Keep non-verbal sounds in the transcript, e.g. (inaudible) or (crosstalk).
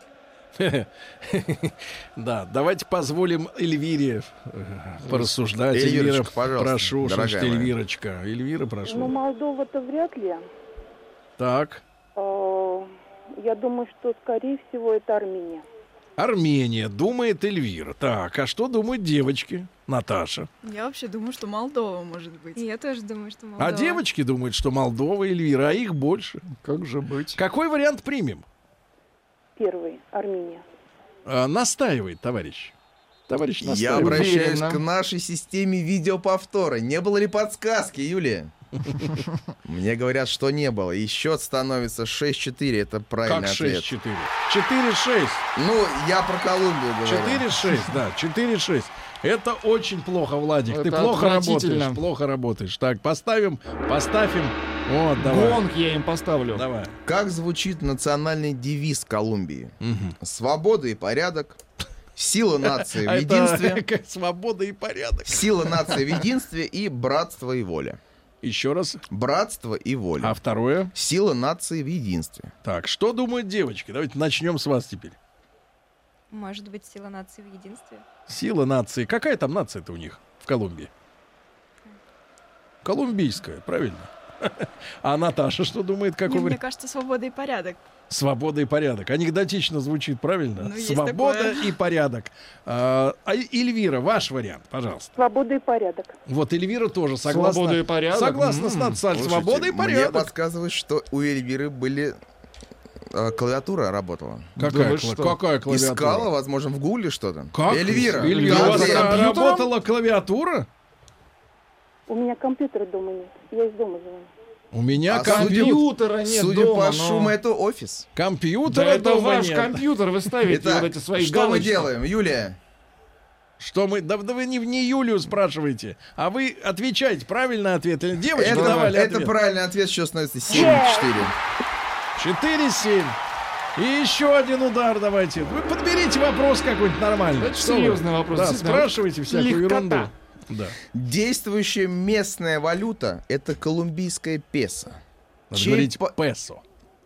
(laughs) Да, давайте позволим Эльвире э, порассуждать. Эльвирочка, Эльвира, пожалуйста, прошу, что дорогая значит моя. Эльвирочка. Эльвира, Ну, прошу. Молдова-то вряд ли. Так, Э, Я думаю, что, скорее всего, это Армения. Армения, думает Эльвира. Так, а что думают девочки? Наташа. Я вообще думаю, что Молдова может быть. И я тоже думаю, А что Молдова. девочки думают, что Молдова, Эльвира, а их больше. Как же быть? Какой вариант примем? Первый. Армения. А, настаивает, товарищ. Товарищ Я настаивает. обращаюсь Уверенно. к нашей системе видеоповтора. Не было ли (laughs) подсказки, Юлия? Мне говорят, что не было. И счет становится 6-4. Это правильный Как ответ. 6-4? 4-6. Ну, я про Колумбию говорю. 4-6, да, 4-6. Это очень плохо, Владик. Ты Это плохо отвратительно. работаешь, плохо работаешь. Так, поставим, поставим. Вот, давай. Гонг я им поставлю. Давай. Как звучит национальный девиз Колумбии? Свобода и порядок, сила нации в А единстве, (laughs) Это как свобода и порядок. сила нации в единстве и братство и воля. Еще раз. Братство и воля. А второе? Сила нации в единстве. Так, что думают девочки? Давайте начнем с вас теперь. Может быть, сила нации в единстве. Сила нации. Какая там нация-то у них в Колумбии? Колумбийская, правильно. (laughs) А Наташа что думает, как Не, у мне кажется, свобода и порядок. Свобода и порядок. Анекдотично звучит, правильно? Ну, есть Свобода такое. и порядок. А, а, Эльвира, ваш вариант, пожалуйста. Свобода и порядок. Вот Эльвира тоже согласна. Свобода и порядок? Согласна с М, Натсаль. Слушайте, Свобода и порядок. Мне подсказывает, что у Эльвиры были э, клавиатура работала. Какая, Думаешь, кла- что? какая клавиатура? Искала, возможно, в гугле что-то. Как? Эльвира. Эльвира, там у вас где- компьютером? работала клавиатура? У меня компьютера дома нет. Я из дома звоню. У меня А компью- Компьютера нет Судя дома, по но- шуму, это офис. Да компьютера это дома ваш нет. компьютер, вы ставите Итак, вот эти свои что мы галочки. делаем, Юлия? Что мы... Да, да вы не в не Юлию спрашиваете, а вы отвечаете. Правильный ответ. Или Девочки Это, давали это ответ. правильный ответ, что становится 7-4. 4-7. И еще один удар давайте. Вы подберите вопрос какой-нибудь нормальный. Это Что вы? серьезный вопрос, Да, действительно. спрашивайте всякую Легкота. ерунду. Да. Действующая местная валюта — это колумбийская песо. Надо Чей говорить по- песо.